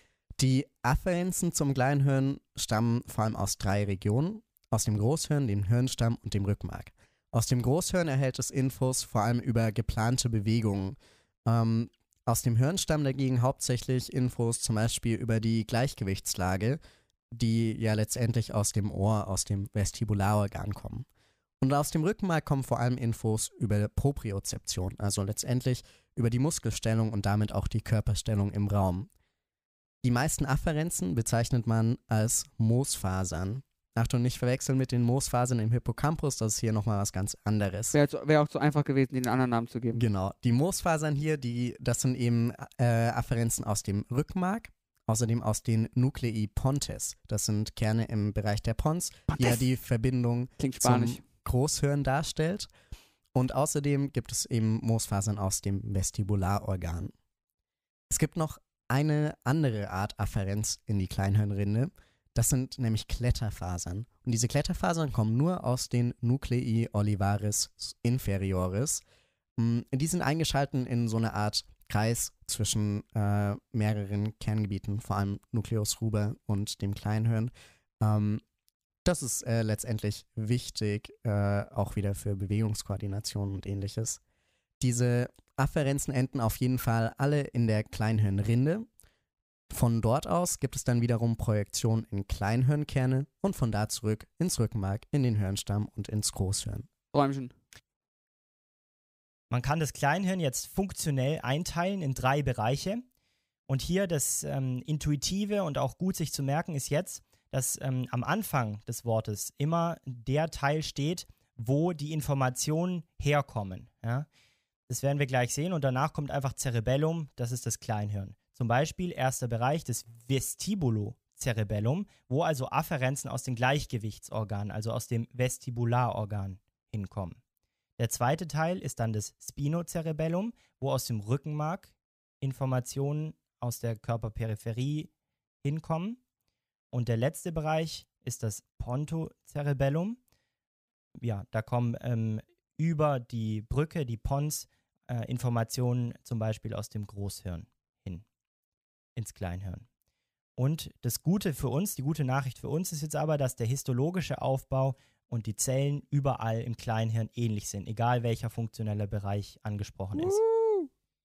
Die Afferenzen zum Kleinhirn stammen vor allem aus drei Regionen, aus dem Großhirn, dem Hirnstamm und dem Rückenmark. Aus dem Großhirn erhält es Infos vor allem über geplante Bewegungen. Ähm, aus dem Hirnstamm dagegen hauptsächlich Infos zum Beispiel über die Gleichgewichtslage, die ja letztendlich aus dem Ohr, aus dem Vestibularorgan kommen. Und aus dem Rückenmark kommen vor allem Infos über Propriozeption, also letztendlich über die Muskelstellung und damit auch die Körperstellung im Raum. Die meisten Afferenzen bezeichnet man als Moosfasern. Achtung, nicht verwechseln mit den Moosfasern im Hippocampus, das ist hier nochmal was ganz anderes. Wäre wär auch zu einfach gewesen, den anderen Namen zu geben. Genau. Die Moosfasern hier, die, das sind eben äh, Afferenzen aus dem Rückenmark, außerdem aus den Nuclei pontes. Das sind Kerne im Bereich der Pons, die ja die Verbindung zum. Großhirn darstellt. Und außerdem gibt es eben Moosfasern aus dem Vestibularorgan. Es gibt noch eine andere Art Afferenz in die Kleinhirnrinde. Das sind nämlich Kletterfasern. Und diese Kletterfasern kommen nur aus den Nuclei olivaris inferioris. Mm, Die sind eingeschalten in so eine Art Kreis zwischen äh, mehreren Kerngebieten, vor allem Nucleus ruber und dem Kleinhirn. Ähm, das ist äh, letztendlich wichtig, äh, auch wieder für Bewegungskoordination und ähnliches. Diese Afferenzen enden auf jeden Fall alle in der Kleinhirnrinde. Von dort aus gibt es dann wiederum Projektionen in Kleinhirnkerne und von da zurück ins Rückenmark, in den Hirnstamm und ins Großhirn. Räumchen. Man kann das Kleinhirn jetzt funktionell einteilen in drei Bereiche. Und hier das ähm, Intuitive und auch gut sich zu merken ist jetzt, dass ähm, am Anfang des Wortes immer der Teil steht, wo die Informationen herkommen. Ja? Das werden wir gleich sehen und danach kommt einfach Cerebellum, das ist das Kleinhirn. Zum Beispiel erster Bereich, das Vestibulocerebellum, wo also Afferenzen aus den Gleichgewichtsorganen, also aus dem Vestibularorgan hinkommen. Der zweite Teil ist dann das Spinocerebellum, wo aus dem Rückenmark Informationen aus der Körperperipherie hinkommen. Und der letzte Bereich ist das Pontocerebellum. Ja, da kommen ähm, über die Brücke, die Pons, äh, Informationen zum Beispiel aus dem Großhirn ins Kleinhirn. Und das Gute für uns, die gute Nachricht für uns ist jetzt aber, dass der histologische Aufbau und die Zellen überall im Kleinhirn ähnlich sind, egal welcher funktionelle Bereich angesprochen ist.